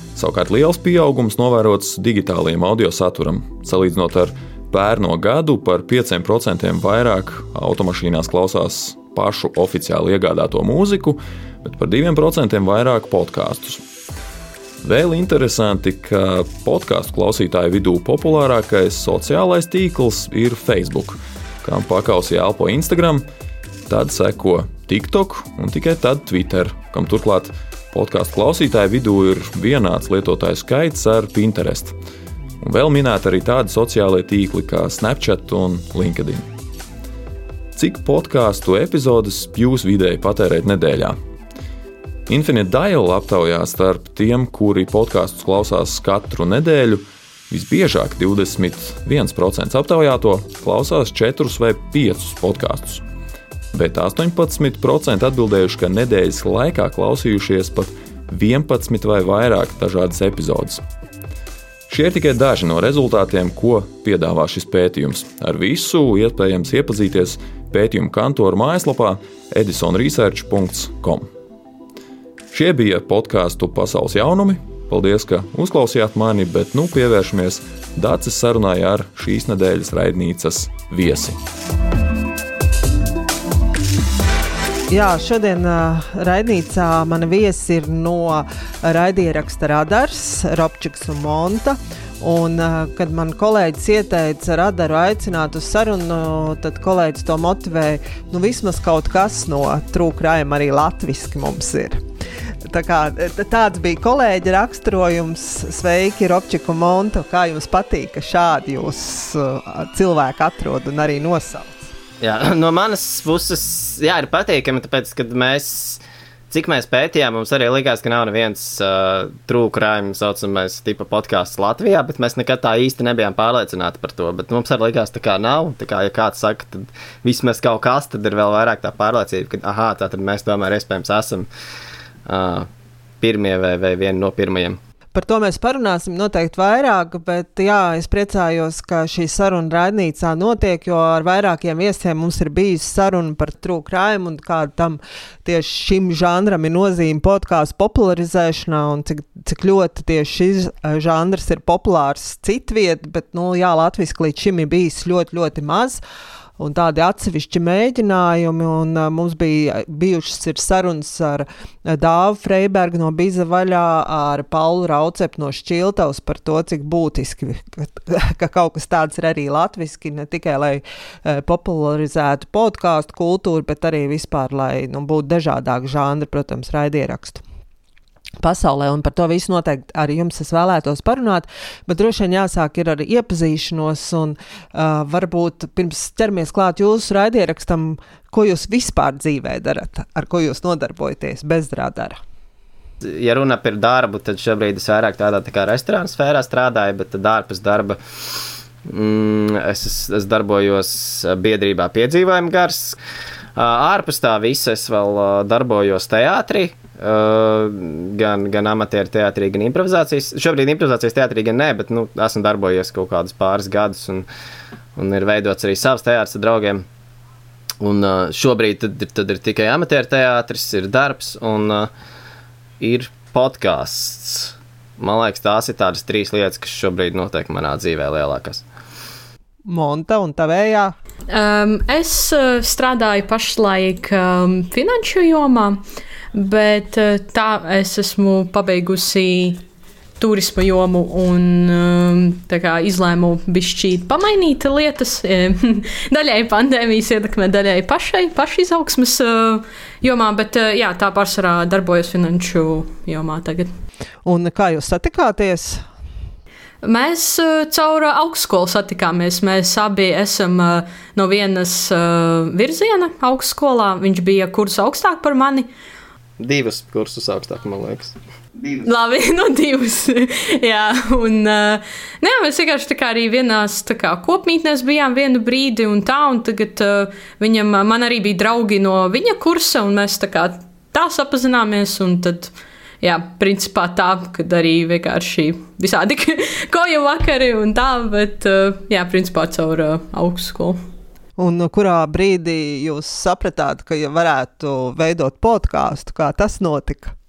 Savukārt liels pieaugums novērots digitālajiem audio saturam. Salīdzinot ar pērno gadu, par 5% vairāk automašīnās klausās pašu oficiāli iegādāto mūziku, bet par 2% vairāk podkāstus. Vēl interesanti, ka podkāstu klausītāju vidū populārākais sociālais tīkls ir Facebook, kam pakausī elpo Instagram, tad seko TikTok un tikai tad Twitter, kam turklāt Podkāstu klausītāju vidū ir vienāds lietotāju skaits ar Pinterest. Un vēl minēta arī tādi sociālie tīkli kā Snapchat un LinkedIn. Cik podkāstu epizodes jūs vidēji patērējat nedēļā? Infinite Dial aptaujā starp tiem, kuri podkāstus klausās katru nedēļu, visbiežāk 21% aptaujāto klausās 4 vai 5 podkāstus bet 18% atbildējuši, ka nedēļas laikā klausījušies pat 11 vai vairāk dažādas epizodes. Šie ir tikai daži no rezultātiem, ko piedāvā šis pētījums. Ar visu iespējams iepazīties pētījuma kantora mājaslapā edisonresearch.com. Šie bija podkāstu pasaules jaunumi. Paldies, ka uzklausījāt mani, bet nu pievēršamies Dācis sarunai ar šīs nedēļas raidnīcas viesi. Jā, šodien uh, raidījumā mana viesi ir no raidieraksta Radars, Robčiks un Monta. Un, uh, kad man kolēģis ieteica radaru aicināt uz sarunu, tad kolēģis to motivēja. Nu, vismaz kaut kas no trūkrājuma arī latviešu mums ir. Tā kā, tāds bija kolēģa raksturojums. Sveiki, Robčika un Monta. Kā jums patīk, ka šādi jūs uh, cilvēki atrod un arī nosauc? Jā, no manas puses, jā, ir patīkami, tāpēc, ka mēs cik mēs pētījām, mums arī likās, ka nav neviens uh, trūkrājums, saucamais tipa podkāsts Latvijā, bet mēs nekad tā īsti nebijām pārliecināti par to. Bet mums arī likās, ka tā kā nav. Tā kā, ja kāds saka, tad vismaz kaut kas, tad ir vēl vairāk tā pārliecība, ka, ah, tā tad mēs tomēr iespējams esam uh, pirmie vai, vai vieni no pirmajiem. Par to mēs parunāsim noteikti vairāk, bet jā, es priecājos, ka šī saruna raidnīcā notiek, jo ar vairākiem viesiem mums ir bijusi saruna par trūkrājumu un kāda tam tieši šim žanram ir nozīme podkāstu popularizēšanā un cik, cik ļoti tieši šis eh, žanrs ir populārs citviet, bet, nu, jā, latviski līdz šim ir bijis ļoti, ļoti maz. Uh, un tādi atsevišķi mēģinājumi. Un, uh, mums bija bijušas sarunas ar Dāvu Freibergu no Biza vaļā, ar Paulu Raucepu no Šķiltavas par to, cik būtiski, ka, ka kaut kas tāds ir arī latviski, ne tikai lai uh, popularizētu podkāstu kultūru, bet arī vispār, lai nu, būtu dažādāk žanri, protams, raidierakstu pasaulē, un par to visu noteikti arī jums es vēlētos parunāt, bet droši vien jāsāk ar iepazīšanos, un uh, varbūt pirms ķeramies klāt jūsu raidierakstam, ko jūs vispār dzīvē darat, ar ko jūs nodarbojaties bezdrādara. Ja runa par darbu, tad šobrīd es vairāk tādā tā kā restorāna sfērā strādāju, bet ārpus darba mm, es, es, darbojos biedrībā Piedzīvojuma gars. Ārpus tā visa es vēl darbojos teātrī, gan, gan amatieru teātrī, gan improvizācijas. Šobrīd improvizācijas teātrī gan nē, bet nu, esmu darbojies kaut kādus pāris gadus un, un ir veidots arī savs teātris ar draugiem. Un uh, šobrīd tad, tad ir tikai amatieru teātris, ir darbs un uh, ir podkāsts. Man liekas, tās ir tādas trīs lietas, kas šobrīd notiek manā dzīvē lielākās. Monta un tavējā? Um, es uh, strādāju pašlaik um, finanšu jomā. Uh, Bet eh, tā es esmu pabeigusi turisma jomu un um, izlēmu bišķīt pamainīt lietas. daļai pandēmijas ietekmē, daļai pašai, pašizaugsmes uh, jomā, bet uh, jā, tā pārsvarā darbojas finanšu jomā tagad. Un kā jūs satikāties? Mēs caur augstskolu satikāmies. Mēs abi esam no vienas virziena augstskolā. Viņš bija kurs augstāk par mani. Uh, Divas kursus augstāk, man liekas. Divas. Labi, no divas. jā, un uh, nē, mēs vienkārši tā kā arī vienās kā, kopmītnēs bijām vienu brīdi, un tā, un tagad uh, viņam, man arī bija draugi no viņa kursa, un mēs tā kā tā sapazināmies, un tad, jā, principā tā, kad arī vienkārši visādi koju vakari un tā, bet, uh, jā, principā caur uh, augstskolu. Un kurā brīdī jūs sapratāt, ka ja varētu veidot podkāstu, kā tas notika?